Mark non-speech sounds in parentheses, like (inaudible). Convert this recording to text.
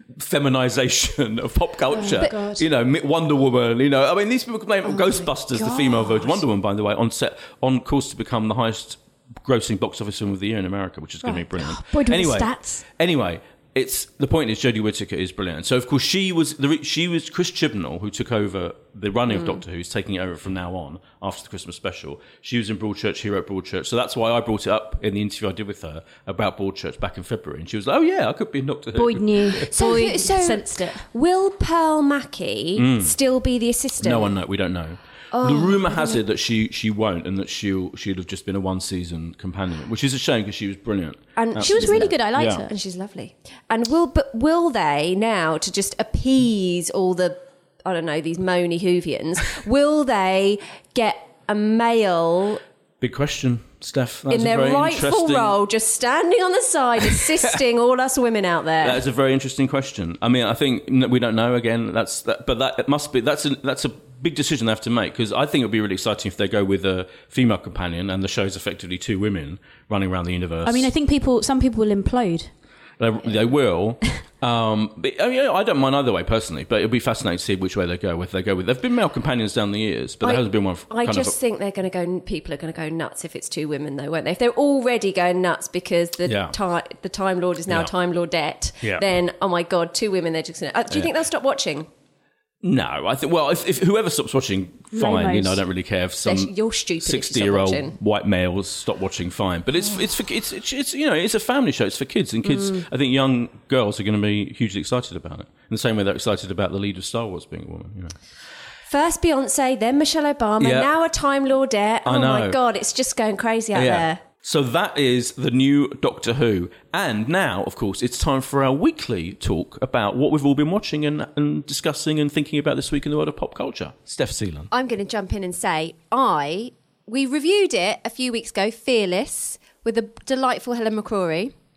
feminization of pop culture. God. you know, Mi- Wonder Woman, you know, I mean, these people complain about Ghostbusters, the female version. Wonder Woman, by the way, on set, on course to become the highest grossing box office film of the year in America, which is going to be brilliant. (gasps) Boy, do we have anyway, stats. Anyway, it's the point is Jodie Whittaker is brilliant. So of course she was the re- she was Chris Chibnall who took over the running Mm. of Doctor Who's taking it over from now on after the Christmas special. She was in Broadchurch, he wrote Broadchurch, so that's why I brought it up in the interview I did with her about Broadchurch back in February, and she was like, "Oh yeah, I could be in Doctor Who." Boyd knew. (laughs) So, Boyd so sensed it. will Pearl Mackie still be the assistant? Mm. No one know. We don't know. Oh, the rumor has it that she she won't, and that she'll she'd have just been a one season companion, which is a shame because she was brilliant. And She was really good. I liked Yeah. her. and she's lovely. And will but will they now to just appease all the I don't know these moany Hoovians? will they get a male Big question. Steph. That in was a their very rightful interesting- role, just standing on the side, assisting all us women out there. That is a very interesting question. I mean, I think n- we don't know. Again, that's that, but that it must be that's a, that's a big decision they have to make because I think it would be really exciting if they go with a female companion and the show's effectively two women running around the universe. I mean, I think people, some people will implode. They, they will. (laughs) Um, but, I, mean, I don't mind either way personally, but it'll be fascinating to see which way they go. Whether they go with, they've been male companions down the years, but there hasn't been one. For, I kind of, just think they're going to go. People are going to go nuts if it's two women, though, won't they? If they're already going nuts because the Yeah. ti- the Time Lord is now Yeah. Time Lordette, Yeah. then oh my god, two women. They're just going to. Uh, do you think they'll stop watching? no, I think. Well, if, if whoever stops watching, fine. You know, I don't really care if some They're- you're stupid. if you stop Um, sixty-year-old watching. white males stop watching. Fine, but it's it's for it's, it's it's you know it's a family show. It's for kids and kids. Mm. I think young girls are going to be hugely excited about it. In the same way they're excited about the lead of Star Wars being a woman. You know. First Beyonce, then Michelle Obama, Yeah. now a Time Lordette. I Oh my know. god, it's just going crazy out there. So that is the new Doctor Who. And now, of course, it's time for our weekly talk about what we've all been watching and, and discussing and thinking about this week in the world of pop culture. Steph Seelan. I'm going to jump in and say I we reviewed it a few weeks ago, Fearless, with the delightful Helen McCrory.